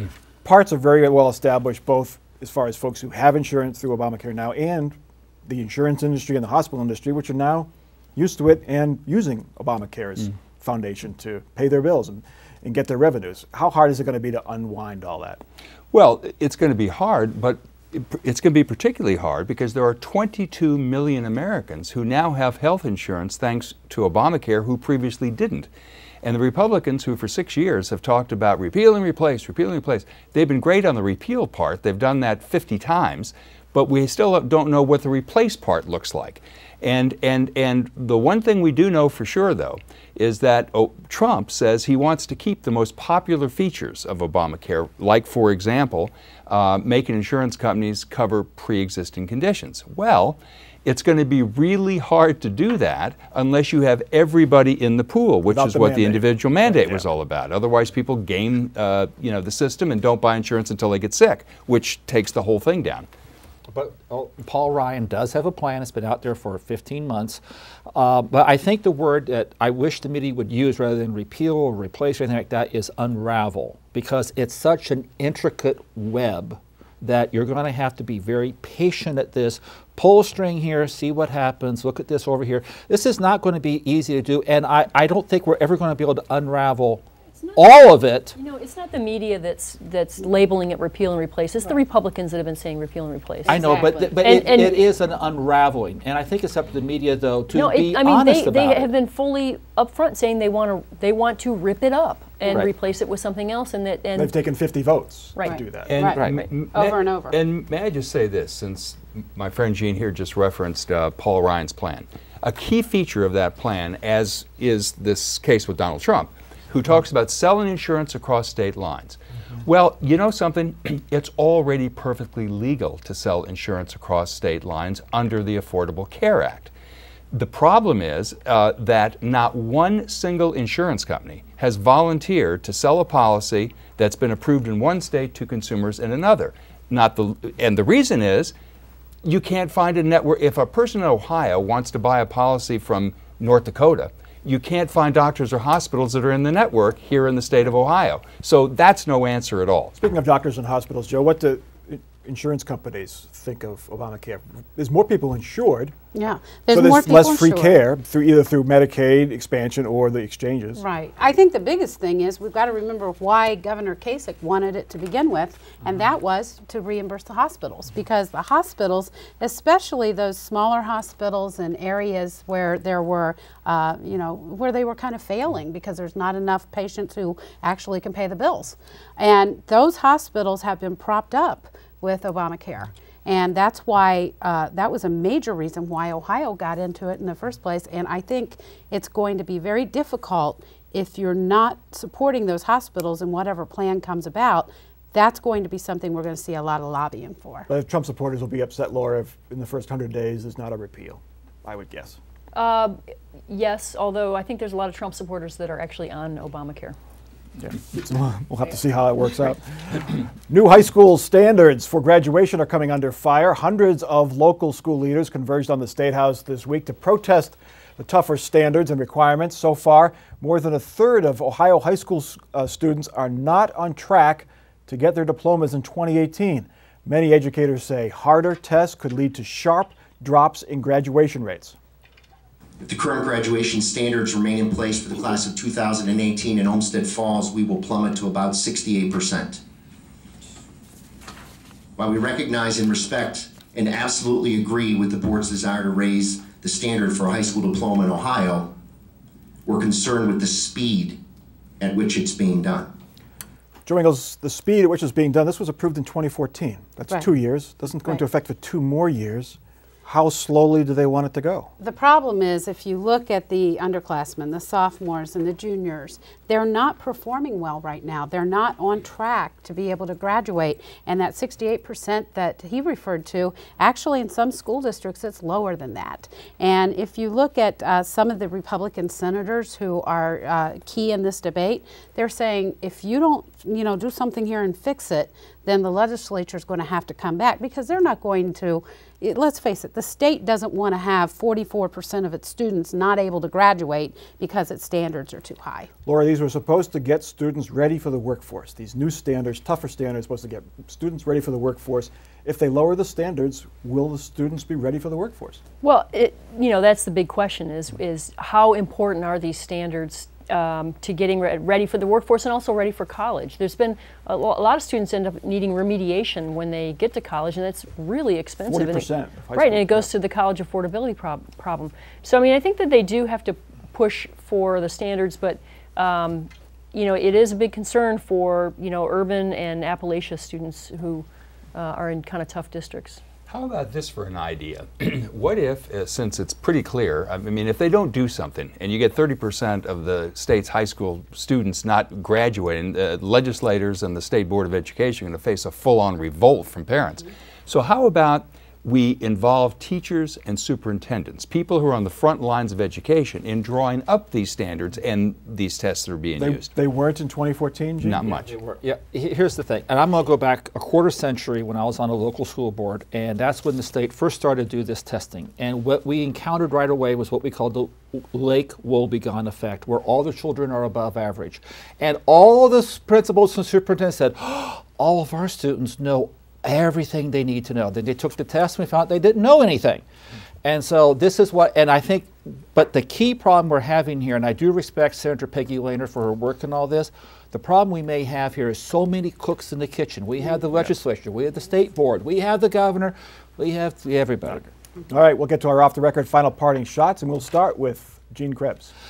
Parts are very well established, both as far as folks who have insurance through Obamacare now and the insurance industry and the hospital industry, which are now used to it and using Obamacare's. Mm foundation to pay their bills and, and get their revenues. How hard is it going to be to unwind all that? Well, it's going to be hard, but it's going to be particularly hard because there are 22 million Americans who now have health insurance thanks to Obamacare who previously didn't. And the Republicans, who for six years have talked about repeal and replace, repeal and replace, they've been great on the repeal part. They've done that 50 times, but we still don't know what the replace part looks like. And, and, and the one thing we do know for sure, though, is that oh, Trump says he wants to keep the most popular features of Obamacare, like, for example, uh, making insurance companies cover pre existing conditions. Well, it's going to be really hard to do that unless you have everybody in the pool, which Without is the what mandate. the individual mandate yeah. was all about. Otherwise, people game uh, you know, the system and don't buy insurance until they get sick, which takes the whole thing down. But oh, Paul Ryan does have a plan. It's been out there for 15 months. Uh, but I think the word that I wish the media would use rather than repeal or replace or anything like that is unravel because it's such an intricate web that you're going to have to be very patient at this. Pull string here, see what happens, look at this over here. This is not going to be easy to do, and I, I don't think we're ever going to be able to unravel all of it. You know, it's not the media that's that's labeling it repeal and replace. It's right. the Republicans that have been saying repeal and replace. I know, exactly. but but and, it, and it is an unraveling, and I think it's up to the media though to no, be it, I mean, honest they, about they have been fully upfront saying they want to they want to rip it up. and Right. replace it with something else, and that and They've taken 50 votes Right. to do that. And, Right. Right. m- m- Over and over. And may I just say this, since my friend Gene here just referenced uh, Paul Ryan's plan. A key feature of that plan, as is this case with Donald Trump, who talks about selling insurance across state lines. Well, you know something? it's already perfectly legal to sell insurance across state lines under the Affordable Care Act. The problem is uh, that not one single insurance company has volunteered to sell a policy that's been approved in one state to consumers in another. Not the, and the reason is you can't find a network. If a person in Ohio wants to buy a policy from North Dakota, you can't find doctors or hospitals that are in the network here in the state of Ohio. So that's no answer at all. Speaking of doctors and hospitals, Jo, what do insurance companies think of Obamacare? There's more people insured, Yeah, there's so more there's people less free insured. care through either through Medicaid expansion or the exchanges. Right. I think the biggest thing is we've got to remember why Governor Kasich wanted it to begin with, and that was to reimburse the hospitals because the hospitals, especially those smaller hospitals in areas where there were, uh, you know, where they were kind of failing because there's not enough patients who actually can pay the bills, and those hospitals have been propped up with Obamacare. And that's why, uh, that was a major reason why Ohio got into it in the first place. And I think it's going to be very difficult if you're not supporting those hospitals in whatever plan comes about. That's going to be something we're going to see a lot of lobbying for. But Trump supporters will be upset, Laura, if in the first 100 days there's not a repeal, I would guess. Uh, yes, although I think there's a lot of Trump supporters that are actually on Obamacare. So we'll have to see how that works out. New high school standards for graduation are coming under fire. Hundreds of local school leaders converged on the State House this week to protest the tougher standards and requirements. So far, more than a third of Ohio high school uh, students are not on track to get their diplomas in 2018. Many educators say harder tests could lead to sharp drops in graduation rates. If the current graduation standards remain in place for the class of 2018 in Olmsted Falls, we will plummet to about 68%. While we recognize and respect and absolutely agree with the board's desire to raise the standard for a high school diploma in Ohio, we're concerned with the speed at which it's being done. Jo Ingles, the speed at which it's being done, this was approved in 2014. That's Right. two years. Doesn't go into effect for two more years. How slowly do they want it to go? The problem is if you look at the underclassmen, the sophomores and the juniors, they're not performing well right now. They're not on track to be able to graduate. And that 68% that he referred to, actually in some school districts, it's lower than that. And if you look at uh, some of the Republican senators who are uh, key in this debate, they're saying if you don't, you know, do something here and fix it, then the legislature is going to have to come back because they're not going to. It, let's face it, the state doesn't want to have 44% of its students not able to graduate because its standards are too high. Laura, these were supposed to get students ready for the workforce. These new standards, tougher standards, supposed to get students ready for the workforce. If they lower the standards, will the students be ready for the workforce? Well, it, you know, that's the big question is, is how important are these standards um, to getting re- ready for the workforce and also ready for college? There's been a, lo- a lot of students end up needing remediation when they get to college, and that's really expensive. And it- 40% of high right, and it goes to the college affordability prob- problem. So, I mean, I think that they do have to push for the standards, but um, you know, it is a big concern for you know urban and Appalachia students who uh, are in kind of tough districts. How about this for an idea? what if, uh, since it's pretty clear, I mean, if they don't do something and you get 30% of the state's high school students not graduating, uh, legislators and the State Board of Education are going to face a full on revolt from parents. So, how about we involve teachers and superintendents, people who are on the front lines of education, in drawing up these standards and these tests that are being They, used? they weren't in 2014, Gene? Not much. Yeah, he- here's the thing, and I'm going to go back a quarter century when I was on a local school board, and that's when the state first started to do this testing. And what we encountered right away was what we called the Lake Wobegon effect, where all the children are above average. And all the s- principals and superintendents said, all of our students know everything they need to know. Then they took the test and we found they didn't know anything. And so this is what, and I think, but the key problem we're having here, and I do respect Senator Peggy Lehner for her work in all this, the problem we may have here is so many cooks in the kitchen. We have the mm-hmm. legislature, we have the state board, we have the governor, we have everybody. All right, we'll get to our off the record final parting shots, and we'll start with Gene Krebs.